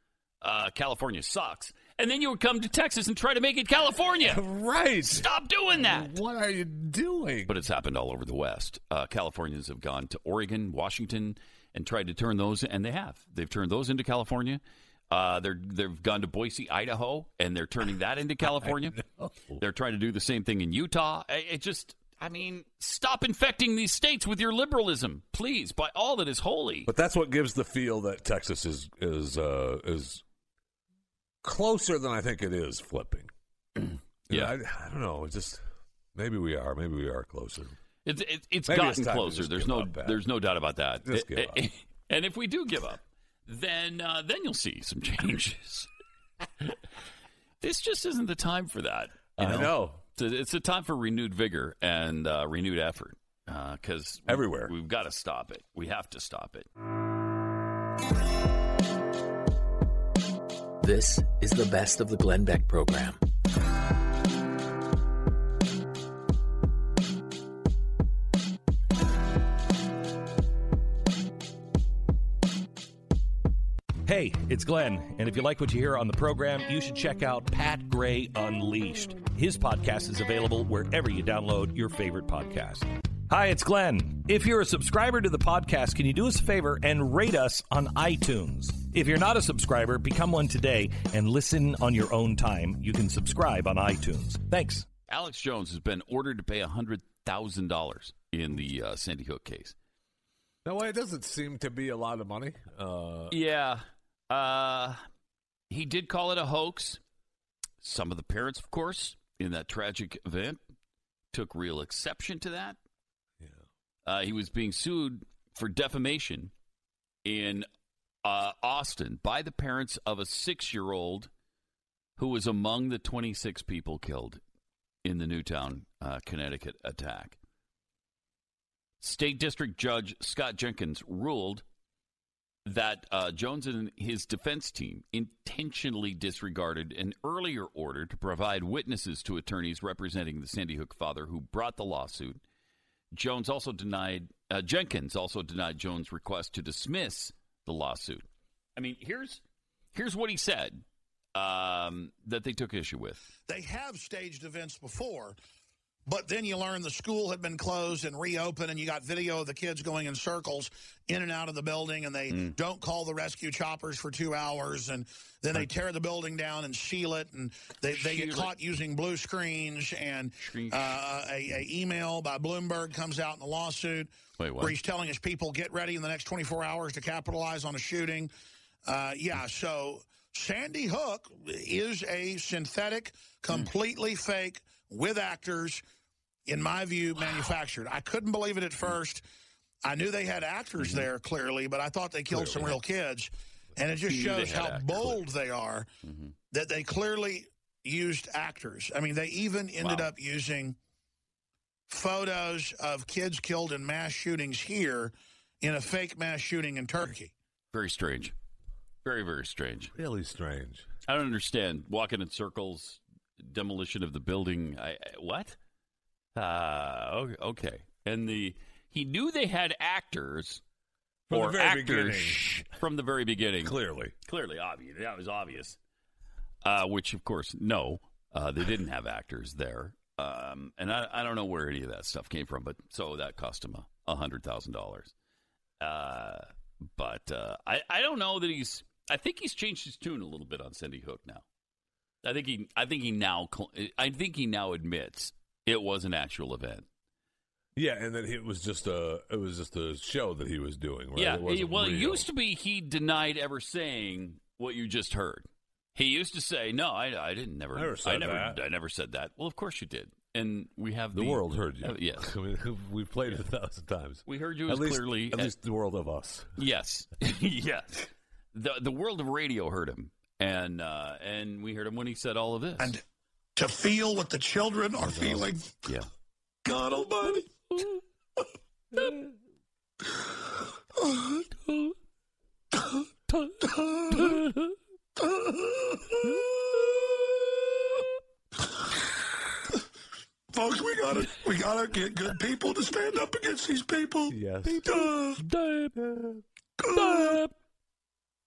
uh, California sucks, and then you would come to Texas and try to make it California. Right. Stop doing that. What are you doing? But it's happened all over the West. Uh, Californians have gone to Oregon, Washington, and tried to turn those, and they have. They've turned those into California. Uh, they're they've gone to Boise, Idaho, and they're turning that into California. They're trying to do the same thing in Utah. I- It, just, I mean, stop infecting these states with your liberalism, please, by all that is holy. But that's what gives the feel that Texas is is uh, is closer than I think it is flipping. You know, Yeah. I, I don't know. It's just maybe we are. Maybe we are closer. It, it, it's Maybe it's gotten time to closer. just There's give no up, Pat. there's no doubt about that. Just give Eh, up. eh, And if we do give up, then uh, then you'll see some changes. this just isn't the time for that. you I know. It's a, it's a time for renewed vigor and uh, renewed effort because Everywhere. we've got to stop it. We have to stop it. This is the best of the Glenn Beck program. Hey, it's Glenn, and if you like what you hear on the program, you should check out Pat Gray Unleashed. His podcast is available wherever you download your favorite podcast. Hi, it's Glenn. If you're a subscriber to the podcast, can you do us a favor and rate us on iTunes? If you're not a subscriber, become one today and listen on your own time. You can subscribe on iTunes. Thanks. Alex Jones has been ordered to pay hundred thousand dollars in the uh, Sandy Hook case. No way. It doesn't seem to be a lot of money. Uh, Yeah. Uh, he did call it a hoax. Some of the parents, of course, in that tragic event took real exception to that. Uh, he was being sued for defamation in uh, Austin by the parents of a six year old who was among the 26 people killed in the Newtown, uh, Connecticut attack. State District Judge Scott Jenkins ruled that uh, Jones and his defense team intentionally disregarded an earlier order to provide witnesses to attorneys representing the Sandy Hook father who brought the lawsuit. Jones also denied uh, Jenkins also denied Jones' request to dismiss the lawsuit. I mean, here's here's what he said um, that they took issue with. They have staged events before, but then you learn the school had been closed and reopened, and you got video of the kids going in circles in and out of the building, and they Hmm. don't call the rescue choppers for two hours, and then they tear the building down and seal it, and they, they Seal get it. caught using blue screens, and Screen- uh, a, a email by Bloomberg comes out in the lawsuit Wait, what? where he's telling his people get ready in the next 24 hours to capitalize on a shooting. Uh, yeah, so Sandy Hook is a synthetic, completely fake, with actors, in my view, manufactured. I couldn't believe Hmm. it at first. I knew they had actors Mm-hmm. there, clearly, but I thought they killed some real kids. And it just You knew they shows had how actors, Mm-hmm. bold they are that they clearly used actors. I mean, they even ended Wow. up using photos of kids killed in mass shootings here in a fake mass shooting in Turkey. Very strange. Very, very strange. Really strange. I don't understand. Walking in circles, demolition of the building. I, I what? Uh, o- okay. And the he knew they had actors From the or very actors beginning. from the very beginning. Clearly. Clearly, obvious. That was obvious. Uh, which, of course, no, uh, they didn't have actors there, um, and I, I don't know where any of that stuff came from. But so that cost him a hundred thousand dollars. Uh, but uh, I, I don't know that he's. I think he's changed his tune a little bit on Cindy Hook now. I think he. I think he now. cl- I think he now admits it was an actual event. Yeah, and that it was just a it was just a show that he was doing. Right? Yeah, It he- wasn't well, it real. used to be he denied ever saying what you just heard. He used to say, "No, I, I didn't never, Never said I never, that." I never said that." Well, of course you did, and we have the, world heard you. uh, yes, I mean, we've played it a thousand times. we heard you at as least, clearly at least the world of us. Yes, yes. The the world of radio heard him, and uh, and we heard him when he said all of this. And to feel what the children are feeling, yeah, God almighty. Folks, we gotta we gotta get good people to stand up against these people. Yes. Uh,